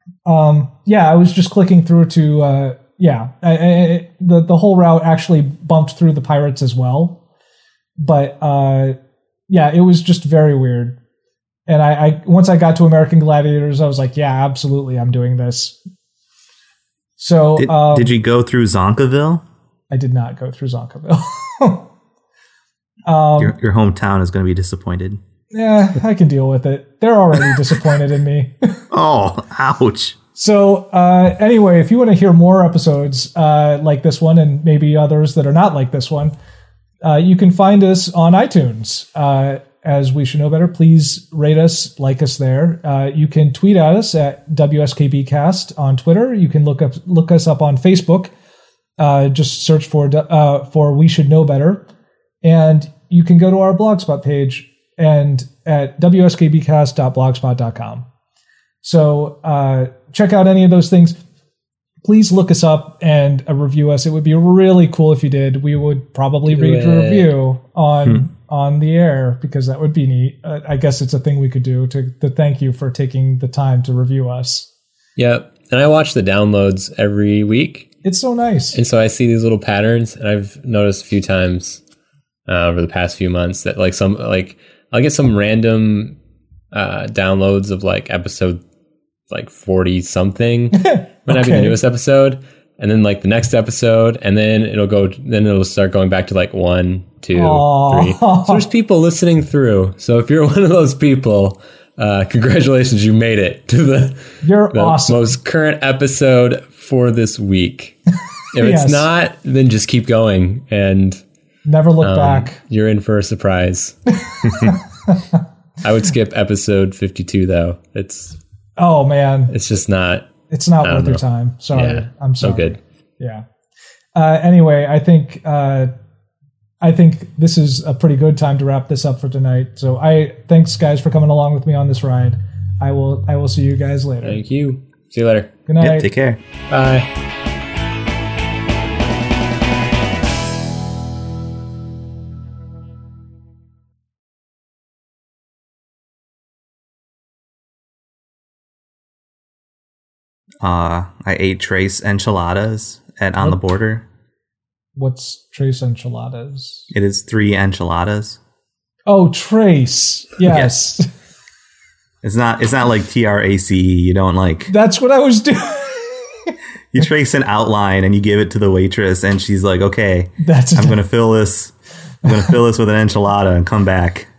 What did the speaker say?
um, yeah, I was just clicking through to, uh, yeah, I, I, I- the, the whole route actually bumped through the pirates as well. But, uh, yeah, it was just very weird. And I, I once I got to American Gladiators, I was like, yeah, absolutely, I'm doing this. So Did, um, did you go through Zonkaville? I did not go through Zonkaville. um, your, your hometown is going to be disappointed. yeah, I can deal with it. They're already disappointed in me. Oh, ouch. So uh, anyway, if you want to hear more episodes uh, like this one and maybe others that are not like this one, uh, you can find us on iTunes. Uh, as we should know better, please rate us, like us there. Uh, you can tweet at us at WSKBcast on Twitter. You can look up look us up on Facebook. Uh, just search for uh, for We Should Know Better, and you can go to our blogspot page and at wskbcast.blogspot.com. So uh, check out any of those things. Please look us up and uh, review us. It would be really cool if you did. We would probably read your it. Hmm. review on on the air because that would be neat. Uh, I guess it's a thing we could do to, to thank you for taking the time to review us. Yep. And I watch the downloads every week. It's so nice. And so I see these little patterns, and I've noticed a few times uh, over the past few months that like some like I'll get some random uh, downloads of like episode like forty something might not be the Okay. newest episode, and then like the next episode, and then it'll go. Then it'll start going back to like one, two, Aw. three. So there's people listening through. So if you're one of those people, uh, congratulations, you made it to the, You're the awesome. most current episode for this week. If Yes. it's not, then just keep going, and Never look um, back. you're in for a surprise. I would skip episode 52 though. It's Oh man, it's just not it's not worth your know. time. Sorry, yeah, I'm sorry. so good. Yeah. Uh, anyway, I think uh, I think this is a pretty good time to wrap this up for tonight. So I thanks guys for coming along with me on this ride. I will I will see you guys later. Thank you. See you later. Good night. Yep, take care. Bye. Uh, I ate Trace enchiladas at On the Border. What's trace enchiladas? It is three enchiladas. Oh, trace. Yes. It's not. It's not like T R A C E. You don't like. That's what I was doing. You trace an outline and you give it to the waitress, and she's like, "Okay, That's I'm gonna fill this. I'm gonna fill this with an enchilada and come back.